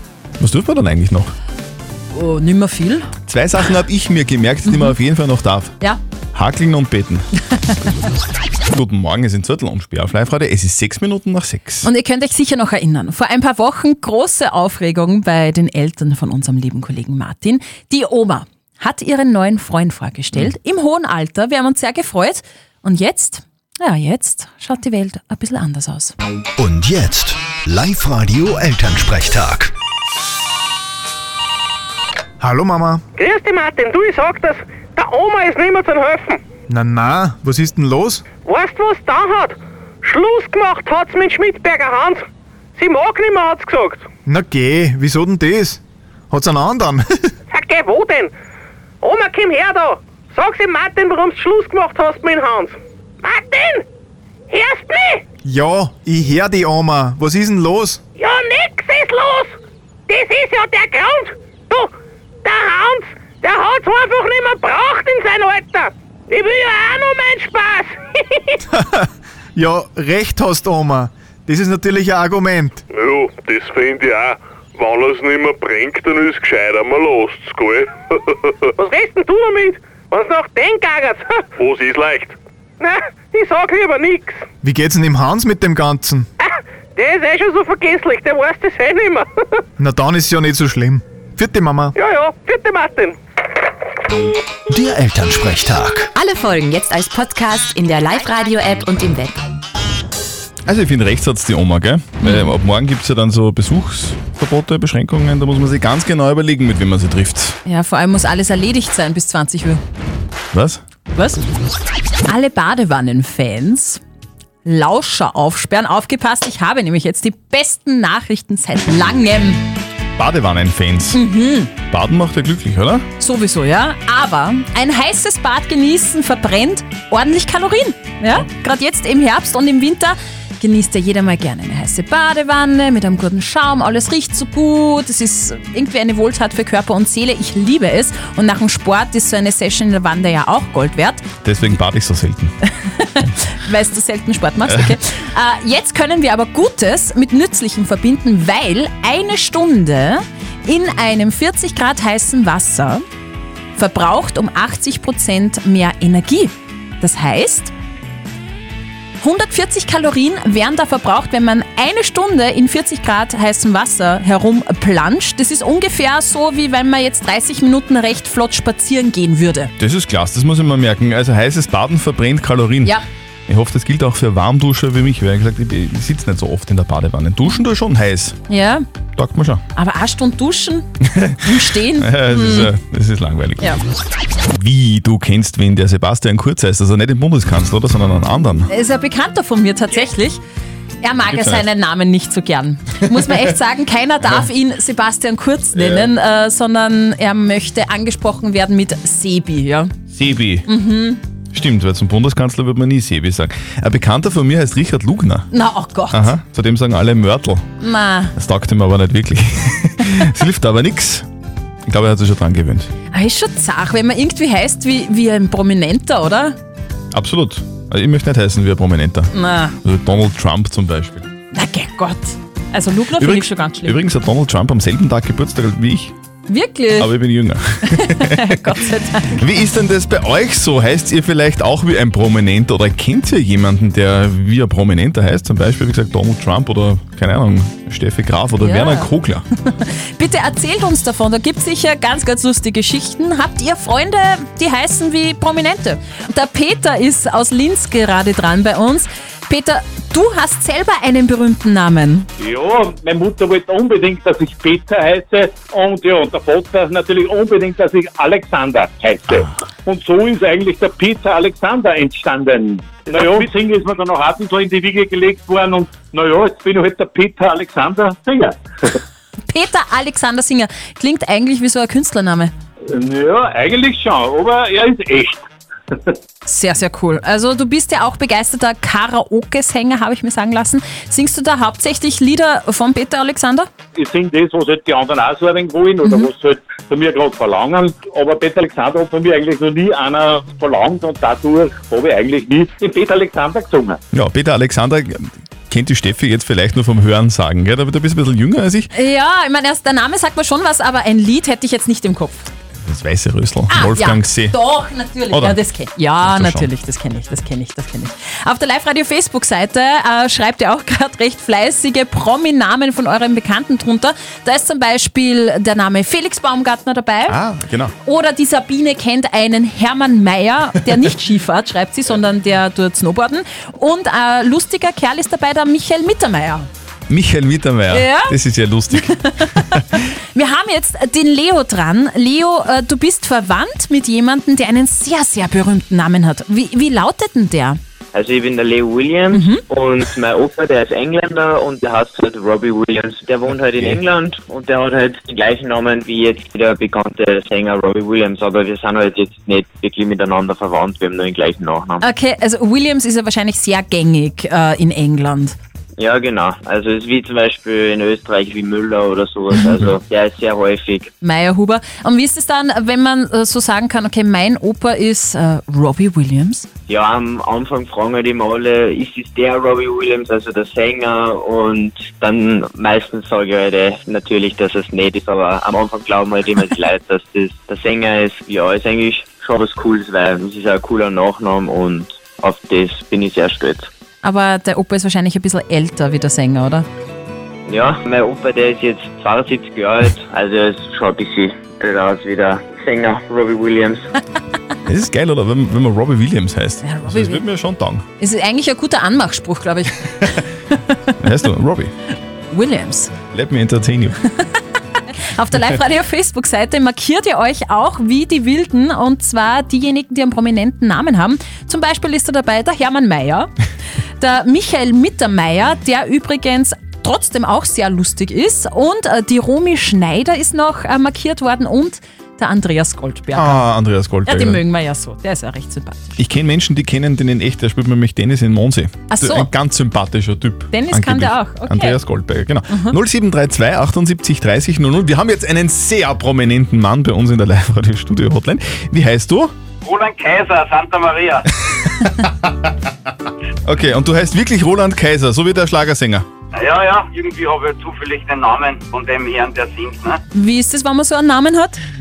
Was dürfen wir dann eigentlich noch? Oh, nimmer viel. Zwei Sachen habe ich mir gemerkt, die man auf jeden Fall noch darf. Ja. Hakeln und beten. Guten Morgen, es sind Zettel um auf Live-Radio. Es ist sechs Minuten nach sechs. Und ihr könnt euch sicher noch erinnern, vor ein paar Wochen große Aufregung bei den Eltern von unserem lieben Kollegen Martin. Die Oma hat ihren neuen Freund vorgestellt, im hohen Alter. Wir haben uns sehr gefreut. Und jetzt, ja, jetzt schaut die Welt ein bisschen anders aus. Und jetzt Live-Radio Elternsprechtag. Hallo Mama. Grüß dich, Martin. Du, ich sag das, der Oma ist nimmer zu helfen. Na na, was ist denn los? Weißt du, was da hat? Schluss gemacht hat's mit Schmidberger Hans. Sie mag nimmer, hat's gesagt. Na geh, wieso denn das? Hat's einen anderen? Sag, geh, wo denn? Oma, komm her da. Sag's dem Martin, warum's Schluss gemacht hast mit dem Hans. Martin! Hörst mich? ja, ich hör die Oma. Was ist denn los? Ja, nix ist los! Das ist ja der Grund! Du, der Hans, der hat's einfach nimmer braucht in sein Alter! Ich will ja auch noch meinen Spaß! Ja, recht hast Oma. Das ist natürlich ein Argument. Ja, das finde ich auch. Wenn er es nicht mehr bringt, dann ist es gescheiter. Man lasst es, gell? Was redest denn du damit? Wenn's nach den gagert? Was ist leicht? Nein, ich sag lieber nix. Wie geht's denn dem Hans mit dem Ganzen? Ah, Der ist eh schon so vergesslich, der weiß das eh nimmer. Na dann ist ja nicht so schlimm. Vierte Mama. ja, ja, vierte Martin. Der Elternsprechtag. Alle Folgen jetzt als Podcast in der Live-Radio-App und im Web. Also, ich finde, rechts hat's die Oma, gell? Weil ab morgen gibt's ja dann so Besuchsverbote, Beschränkungen. Da muss man sich ganz genau überlegen, mit wem man sie trifft. Ja, vor allem muss alles erledigt sein bis 20 Uhr. Was? Was? Alle Badewannenfans, Lauscher aufsperren. Aufgepasst, ich habe nämlich jetzt die besten Nachrichten seit langem. Badewannenfans. Baden macht ja glücklich, oder? Sowieso, ja. Aber ein heißes Bad genießen verbrennt ordentlich Kalorien. Ja? Gerade jetzt im Herbst und im Winter genießt ja jeder mal gerne eine heiße Badewanne mit einem guten Schaum. Alles riecht so gut. Es ist irgendwie eine Wohltat für Körper und Seele. Ich liebe es. Und nach dem Sport ist so eine Session in der Wanne ja auch Gold wert. Deswegen bade ich so selten. weil du selten Sport machst. Okay. äh, jetzt können wir aber Gutes mit Nützlichem verbinden, weil eine Stunde in einem 40 Grad heißen Wasser verbraucht um 80 Prozent mehr Energie. Das heißt, 140 Kalorien werden da verbraucht, wenn man eine Stunde in 40 Grad heißem Wasser herumplanscht. Das ist ungefähr so, wie wenn man jetzt 30 Minuten recht flott spazieren gehen würde. Das ist klasse, das muss ich mal merken. Also heißes Baden verbrennt Kalorien. Ja. Ich hoffe, das gilt auch für Warmduscher wie mich, weil ich gesagt, ich, ich sitze nicht so oft in der Badewanne. Duschen tue ich schon heiß. Ja, Taugt mir schon. aber eine Stunde duschen im Stehen. Äh, Das, ist, äh, das ist langweilig. Mhm. Ja. Wie, du kennst wen, der Sebastian Kurz heißt, also nicht den Bundeskanzler, oder, sondern einen anderen. ist ein Bekannter von mir tatsächlich. Er mag ja Gibt's seinen Namen nicht so gern. Muss man echt sagen, keiner darf ihn Sebastian Kurz nennen, äh, sondern er möchte angesprochen werden mit Sebi. Ja. Sebi. Mhm. Stimmt, weil zum Bundeskanzler wird man nie Sebi sagen. Ein Bekannter von mir heißt Richard Lugner. Na, oh Gott. Aha. Zudem sagen alle Mörtel. Na. Das taugt ihm aber nicht wirklich. Es hilft aber nichts. Ich glaube, er hat sich schon dran gewöhnt. Aber ist schon zach, wenn man irgendwie heißt wie, wie ein Prominenter, oder? Absolut. Also ich möchte nicht heißen wie ein Prominenter. Na, Also Donald Trump zum Beispiel. na geh Gott. Also Lugner finde ich schon ganz schlimm. übrigens hat Donald Trump am selben Tag Geburtstag wie ich, Wirklich, aber ich bin jünger. Gott sei Dank. Wie ist denn das bei euch so? Heißt ihr vielleicht auch wie ein Prominenter oder kennt ihr jemanden, der wie ein Prominenter heißt? Zum Beispiel, wie gesagt, Donald Trump oder, keine Ahnung, Steffi Graf oder Ja. Werner Kogler. Bitte erzählt uns davon, da gibt es sicher ganz, ganz lustige Geschichten. Habt ihr Freunde, die heißen wie Prominente? Der Peter ist aus Linz gerade dran bei uns. Peter, du hast selber einen berühmten Namen. Ja, meine Mutter wollte unbedingt, dass ich Peter heiße und ja, und der Vater natürlich unbedingt, dass ich Alexander heiße. Und so ist eigentlich der Peter Alexander entstanden. Naja, Singen ist mir dann noch hart so in die Wiege gelegt worden und naja, jetzt bin ich halt der Peter Alexander Singer. Peter Alexander Singer. Klingt eigentlich wie so ein Künstlername. Ja, eigentlich schon, aber er ist echt. Sehr, sehr cool. Also du bist ja auch begeisterter Karaoke-Sänger, habe ich mir sagen lassen. Singst du da hauptsächlich Lieder von Peter Alexander? Ich singe das, was halt die anderen auch so ein wollen oder was sie halt von mir gerade verlangen. Aber Peter Alexander hat von mir eigentlich noch nie einer verlangt und dadurch habe ich eigentlich nie den Peter Alexander gesungen. Ja, Peter Alexander kennt die Steffi jetzt vielleicht nur vom Hören sagen, gell? aber du bist ein bisschen jünger als ich. Ja, ich meine, erst der Name sagt mir schon was, aber ein Lied hätte ich jetzt nicht im Kopf. Das weiße Rösel, Wolfgang See. Ah, Ja, doch, natürlich. Oder? Ja, das kenn, ja Musst du schauen. natürlich, das kenne ich, das kenne ich, das kenne ich. Auf der Live-Radio-Facebook-Seite äh, schreibt ihr auch gerade recht fleißige Prominamen von euren Bekannten drunter. Da ist zum Beispiel der Name Felix Baumgartner dabei. Ah, genau. Oder die Sabine kennt einen Hermann Mayer, der nicht Skifahrt, schreibt sie, sondern der tut Snowboarden. Und äh, lustiger Kerl ist dabei der Michael Mittermeier. Michael Mittermeier. Ja? Das ist ja lustig. Wir haben jetzt äh, den Leo dran. Leo, äh, du bist verwandt mit jemandem, der einen sehr, sehr berühmten Namen hat. Wie, wie lautet denn der? Also ich bin der Leo Williams und mein Opa, der ist Engländer und der heißt halt Robbie Williams. Der wohnt halt in England und der hat halt den gleichen Namen wie jetzt der bekannte Sänger Robbie Williams, aber wir sind halt jetzt nicht wirklich miteinander verwandt, wir haben nur den gleichen Nachnamen. Okay, also Williams ist ja wahrscheinlich sehr gängig äh, in England. Ja genau, also es ist wie zum Beispiel in Österreich wie Müller oder sowas, also der ist sehr häufig. Meyerhuber. Und wie ist es dann, wenn man äh, so sagen kann, okay, mein Opa ist äh, Robbie Williams? Ja, am Anfang fragen halt immer alle, ist es der Robbie Williams, also der Sänger? Und dann meistens sage ich halt äh, natürlich, dass es nicht ist, aber am Anfang glauben halt immer die Leute, dass das der Sänger ist. Ja, ist eigentlich schon was Cooles, weil es ist auch ein cooler Nachname und auf das bin ich sehr stolz. Aber der Opa ist wahrscheinlich ein bisschen älter wie der Sänger, oder? Ja, mein Opa, der ist jetzt 72 Jahre alt, also es schaut ein bisschen älter aus wie der Sänger Robbie Williams. Das ist geil, oder? Wenn, wenn man Robbie Williams heißt. Ja, Robbie also, das Wi- würde mir schon taugen. Ist eigentlich ein guter Anmachspruch, glaube ich. Heißt du Robbie? Williams. Let me entertain you. Auf der Live-Radio-Facebook-Seite markiert ihr euch auch wie die Wilden und zwar diejenigen, die einen prominenten Namen haben. Zum Beispiel ist da dabei der Hermann Mayer, der Michael Mittermeier, der übrigens trotzdem auch sehr lustig ist und äh, die Romy Schneider ist noch äh, markiert worden und der Andreas Goldberg. Ah, Andreas Ja, Goldberger. den mögen wir ja so. Der ist ja recht sympathisch. ich kenne Menschen, die kennen den in echt. Der spielt nämlich Dennis in Monse. Ach so. Ein ganz sympathischer Typ. Dennis kann angeblich. der auch, okay. Mhm. Andreas Goldberger, genau. 0732 78 30 00. Wir haben jetzt einen sehr prominenten Mann bei uns in der Live-Radio-Studio-Hotline. Wie heißt du? Roland Kaiser, Santa Maria. Okay, und du heißt wirklich Roland Kaiser, so wie der Schlagersänger. Ja, ja, irgendwie habe ich zufällig den Namen von dem Herrn, der singt. Ne? Wie ist es, wenn man so einen Namen hat?